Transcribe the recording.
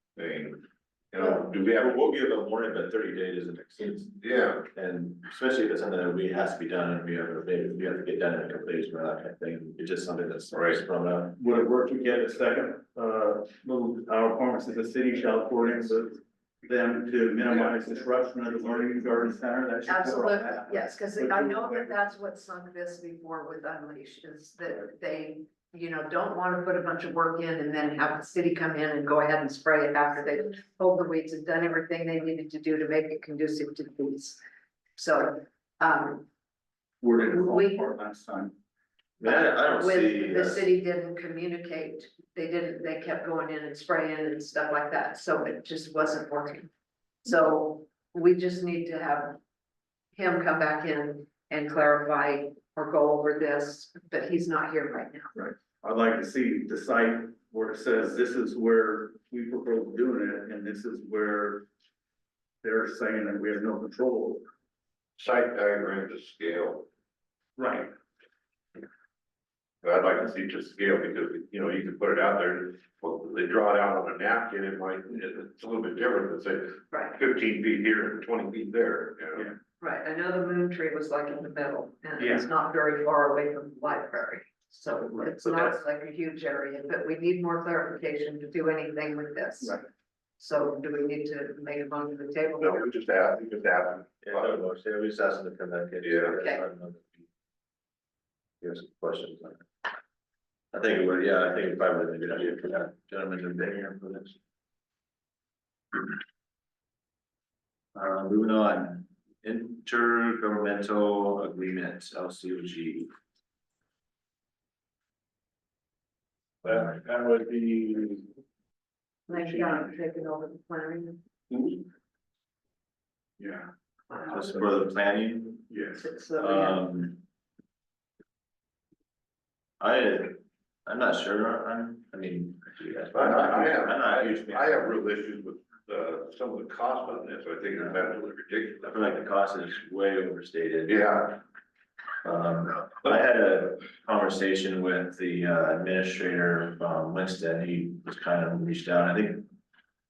I mean, you know, do we have, yeah, we'll give a warning, but thirty days isn't exceeds, yeah, and especially if it's something that we has to be done, and we have, a- we have to get done in a couple days, or that kind of thing, it's just something that's Right. thrown up. would it work to get a second, uh, little, our requirements that the city shall coordinate with them to minimize disruption of the learning and garden center, that should. cover all Absolutely, that. yes, because I know that that's what sunk this before with Unleash, is that they, you know, don't want to put a bunch of work in and then have the city come in and go ahead and spray it after they pulled the weeds and done everything they needed to do to make it conducive to these. So, um, We're gonna We- call for it last time. Man, I don't see. With, the uh, city didn't communicate, they didn't, they kept going in and spraying and stuff like that, so it just wasn't working. So we just need to have him come back in and clarify or go over this, but he's not here right now. I'd like to see the site where it says this is where we propose doing it, and this is where they're saying that we have no control. site diagram to scale. Right. But I'd like to see to scale because, you know, you can put it out there, well, they draw it out on a napkin, it might, it's a little bit different than Right, say fifteen feet here and twenty feet there, you know? Yeah. right, I know the moon tree was like in the middle, and it's Yeah. not very far away from the library. So Right, it's but not like a huge area, but we need more clarification to do anything with this. Right. So do we need to make a motion to the table? No, we just ask, we just ask. Yeah, no, no, so we just asked them to come back in. Yeah. Okay. Give us some questions. on it. I think, it would. yeah, I think it's probably a good idea for that gentleman to be here for this. Uh, moving on, intergovernmental agreement, L C O G. Uh, That, that would be, Like, yeah, taking over the planning Yeah, Just for the planning, yes. so we have- um. I, I'm not sure, I'm, I mean. I, I I have, I'm I not a huge fan. I have real issues with, uh, some of the cost on this, I think it's I absolutely feel like ridiculous. the cost is way overstated. Yeah, Um, I had a conversation with the uh, administrator, um, Winston, he was kind of reached out, I think.